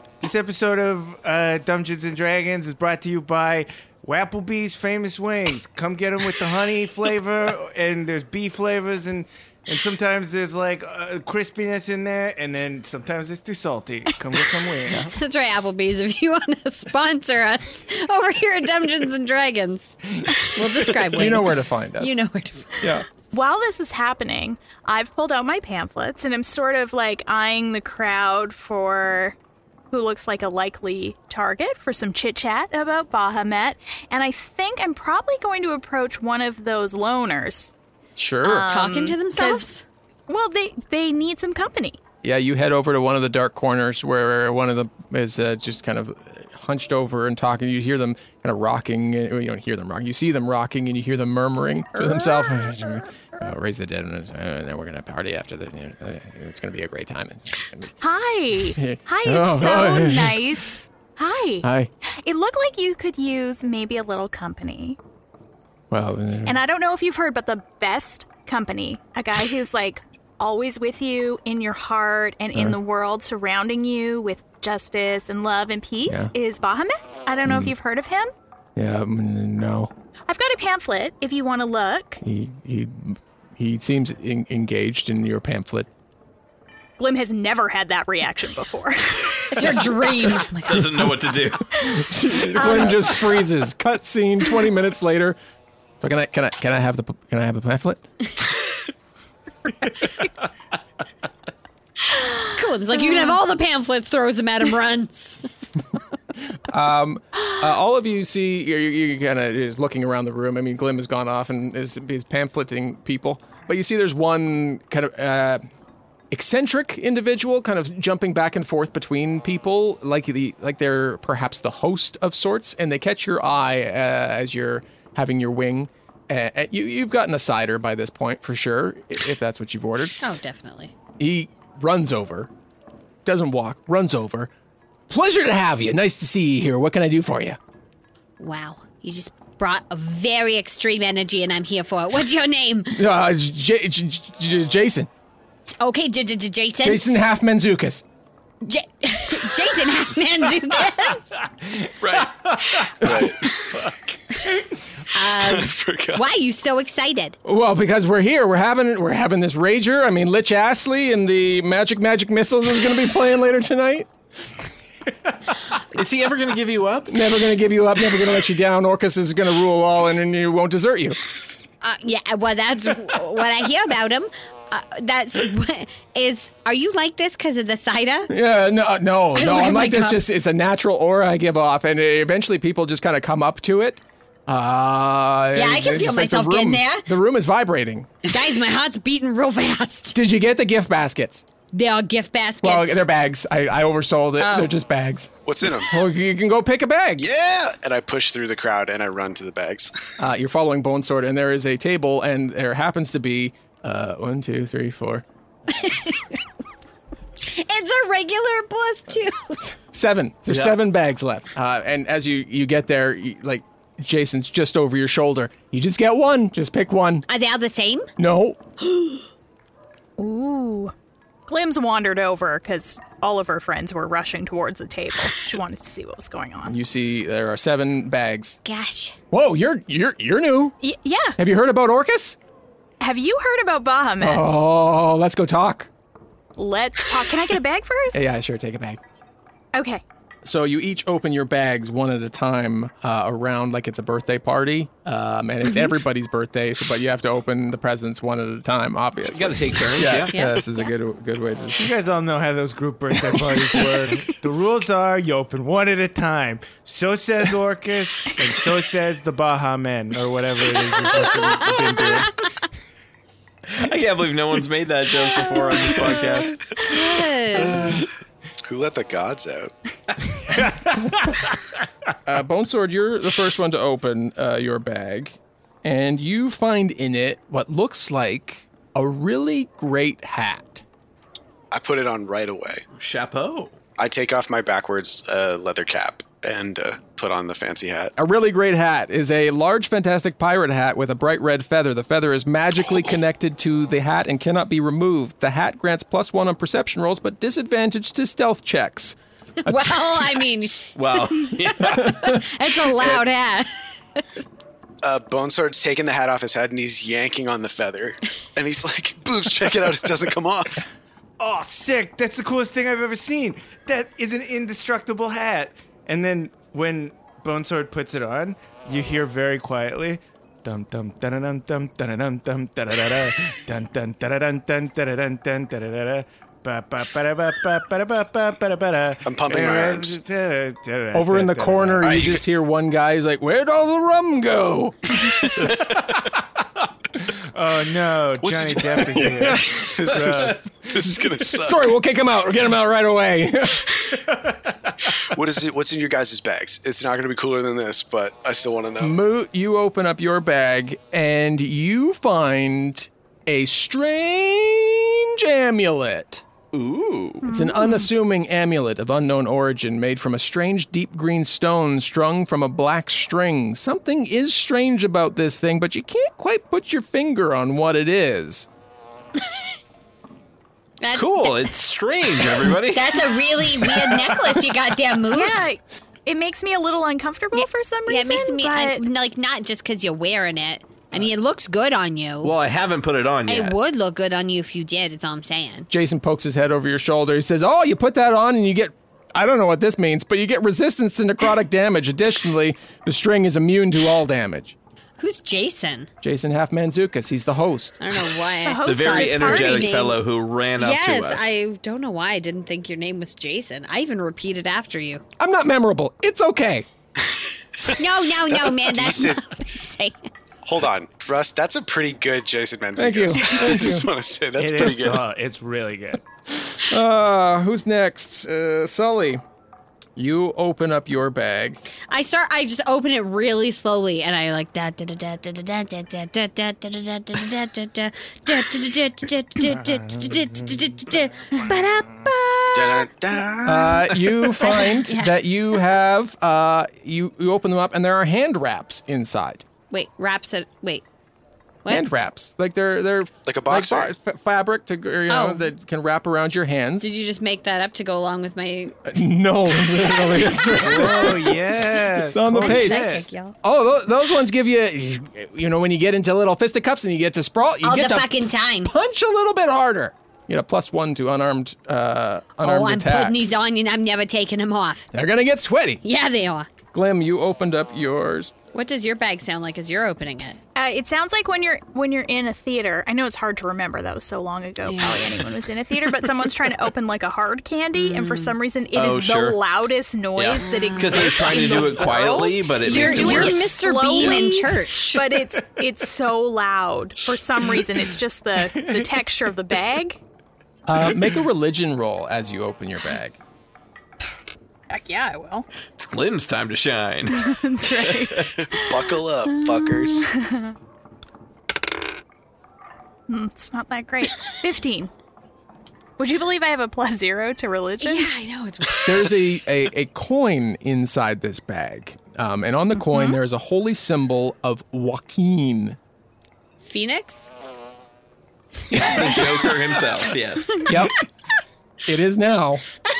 This episode of uh, Dungeons and Dragons is brought to you by Wapplebee's Famous Wings. Come get them with the honey flavor, and there's bee flavors, and and sometimes there's like uh, crispiness in there, and then sometimes it's too salty. Come get some wings. That's right, Applebee's. If you want to sponsor us over here at Dungeons and Dragons, we'll describe wings. You know where to find us. You know where to find Yeah. While this is happening, I've pulled out my pamphlets and I'm sort of like eyeing the crowd for who looks like a likely target for some chit chat about Bahamut. And I think I'm probably going to approach one of those loners. Sure. Um, talking to themselves. Well, they they need some company. Yeah, you head over to one of the dark corners where one of them is uh, just kind of hunched over and talking. You hear them kind of rocking. uh, You don't hear them rocking. You see them rocking, and you hear them murmuring to themselves. Uh, raise the dead, and uh, and then we're gonna party after that. Uh, It's gonna be a great time. It's gonna be- Hi. Hi, it's Oh, so hi. nice. Hi. Hi. It looked like you could use maybe a little company. Well, uh, And I don't know if you've heard, but the best company, a guy who's like always with you in your heart and in the world, surrounding you with justice and love and peace, Yeah. is Bahamut. I don't know if you've heard of him. Yeah, mm, no. I've got a pamphlet if you want to look. He he he seems en- engaged in your pamphlet. Glim has never had that reaction before. It's your dream. Oh my God. Doesn't know what to do. Glenn just freezes. Cutscene. Twenty minutes later. So can I can I can I have the p- can I have the pamphlet? Glim's like, you can have all the pamphlets, throws them at him, runs. Uh, all of you see, you're, you're kind of is looking around the room. I mean, Glim has gone off and is, is pamphleting people, but you see there's one kind of uh, eccentric individual, kind of jumping back and forth between people, like the like they're perhaps the host of sorts, and they catch your eye uh, as you're having your wing. Uh, at you you've gotten a cider by this point for sure, i- if that's what you've ordered. Oh, definitely. He runs over, doesn't walk, runs over. Pleasure to have you. Nice to see you here. What can I do for you? Wow. You just brought a very extreme energy, and I'm here for it. What's your name? Uh, it's J- J- J- Jason. Okay, J- J- J- Jason. Jason Half Menzukas. J- Jason Manzukis. Right. right. Um, Forgot. why are you so excited? Well, because we're here, we're having we're having this rager. I mean, Lich Astley and the Magic Magic Missiles is going to be playing later tonight. Is he ever going to give you up? Never going to give you up. Never going to let you down. Orcus is going to rule all, and, and you won't desert you. Uh, yeah, well, that's what I hear about him. Uh, that's what is. Are you like this because of the cider? Yeah, no, uh, no, no. look at I'm my like this. cup. Just it's a natural aura I give off, and uh, eventually people just kind of come up to it. Uh, yeah, I can feel myself getting there. The room is vibrating. Guys, my heart's beating real fast. Did you get the gift baskets? They are gift baskets. Well, they're bags. I, I oversold Oh. it. They're just bags. What's in them? Well, you can go pick a bag. Yeah. And I push through the crowd and I run to the bags. Uh, you're following Bone Sword, and there is a table, and there happens to be uh, one, two, three, four, it's a regular plus two. seven. There's Yeah. seven bags left. Uh, and as you you get there, you, like Jason's just over your shoulder. You just get one. Just pick one. Are they all the same? No. Ooh. Glim's wandered over because all of her friends were rushing towards the table. So she wanted to see what was going on. You see, there are seven bags. Gosh. Whoa, you're you're you're new. Y- yeah. Have you heard about Orcus? Have you heard about Uh-huh. Bahamut? Oh, let's go talk. Let's talk. Can I get a bag first? Yeah, sure. Take a bag. Okay. So you each open your bags one at a time uh, around like it's a birthday party, um, and it's everybody's birthday. So, but you have to open the presents one at a time. Obviously, You got to take turns. Yeah. Yeah, this is a good good way to. You guys all know how those group birthday parties work. the rules are you open one at a time. So says Orcus, and so says the Baha Men, or whatever it is. you've fucking been doing. I can't believe no one's made that joke before on this podcast. Who let the gods out? Uh, Bone Sword, you're the first one to open uh, your bag, and you find in it what looks like a really great hat. I put it on right away. Chapeau. I take off my backwards uh, leather cap and uh, put on the fancy hat. A really great hat is a large, fantastic pirate hat with a bright red feather. The feather is magically connected to the hat and cannot be removed. The hat grants plus one on perception rolls, but disadvantage to stealth checks. Well, I mean, Well, it's a loud hat. Uh, Bonesword's taking the hat off his head and he's yanking on the feather. And he's like, boobs, check it out. It doesn't come off. Oh, sick. That's the coolest thing I've ever seen. That is an indestructible hat. And then when Bonesword puts it on, you hear very quietly. Dum dum da dum dum da dum dum da da da dun dun da dun dun da dun dun da da da ba ba ba da ba ba ba da ba ba ba da ba da. I'm pumping my arms. Over in the corner, you Right. just hear one guy who's like, Where'd all the rum go? Oh no, Johnny Depp is here. this, is, this is gonna suck. Sorry, we'll kick him out. We'll get him out right away. What is it? What's in your guys' bags? It's not gonna be cooler than this, but I still want to know. Moot, you open up your bag and you find a strange amulet. Ooh. It's an unassuming amulet of unknown origin made from a strange deep green stone strung from a black string. Something is strange about this thing, but you can't quite put your finger on what it is. That's, cool. It's strange, everybody. That's a really weird necklace you got there, Moot. Yeah. It makes me a little uncomfortable for some reason. Yeah, it makes me but- un- like not just because you're wearing it. I mean, it looks good on you. Well, I haven't put it on yet. It would look good on you if you did. That's all I'm saying. Jason pokes his head over your shoulder. He says, "Oh, you put that on and you get I don't know what this means, but you get resistance to necrotic damage. Additionally, the string is immune to all damage." Who's Jason? Jason Half Manzukas, he's the host. I don't know why. host the very Size energetic party. fellow who ran up yes, to us. I don't know why I didn't think your name was Jason. I even repeated after you. I'm not memorable. It's okay. No, no, no, man. That's decent- not what I'm saying. Hold on, Russ. That's a pretty good Jason Menzies. Thank you. I just want to say that's It pretty is, good. uh, it's really good. Uh, who's next? Uh, Sully. You open up your bag. I start. I just open it really slowly, and I like da da da da da da da da da da da da da da da da da da da Da-da-da. Uh, you find that you have uh, you you open them up and there are hand wraps inside. Wait, wraps it. Wait, What? Hand wraps, like they're they're Like a fa- boxer? fa- fabric to or, you know Oh. that can wrap around your hands. did you just make that up to go along with my no, literally, it's Oh yeah, it's on the I'm page. psychic, y'all? Oh, those, those ones give you, you know, when you get into little fisticuffs and you get to sprawl, you All get the to fucking time. punch a little bit harder. You get a plus one to unarmed, uh, unarmed Oh, I'm attacks. putting these on, and I'm never taking them off. They're gonna get sweaty. Yeah, they are. Glim, you opened up yours. What does your bag sound like as you're opening it? Uh, it sounds like when you're when you're in a theater. I know it's hard to remember that was so long ago. Probably anyone was in a theater, but someone's trying to open like a hard candy, and for some reason, it is Oh, sure. the loudest noise Yeah. that exists. Because Mm. they're trying to in do the it quietly, world. but it You're makes it doing doing worse. it Mr. Bean in slowly, church. but it's it's so loud for some reason. It's just the the texture of the bag. Uh, make a religion roll as you open your bag. Heck yeah, I will. Slim's time to shine. That's right. Buckle up, fuckers. It's not that great. Fifteen. Would you believe I have a plus zero to religion? Yeah, I know it's. There's a, a, a coin inside this bag. Um, and on the coin, Mm-hmm. there is a holy symbol of Joaquin. Phoenix? the Joker himself, yes. Yep. it is now.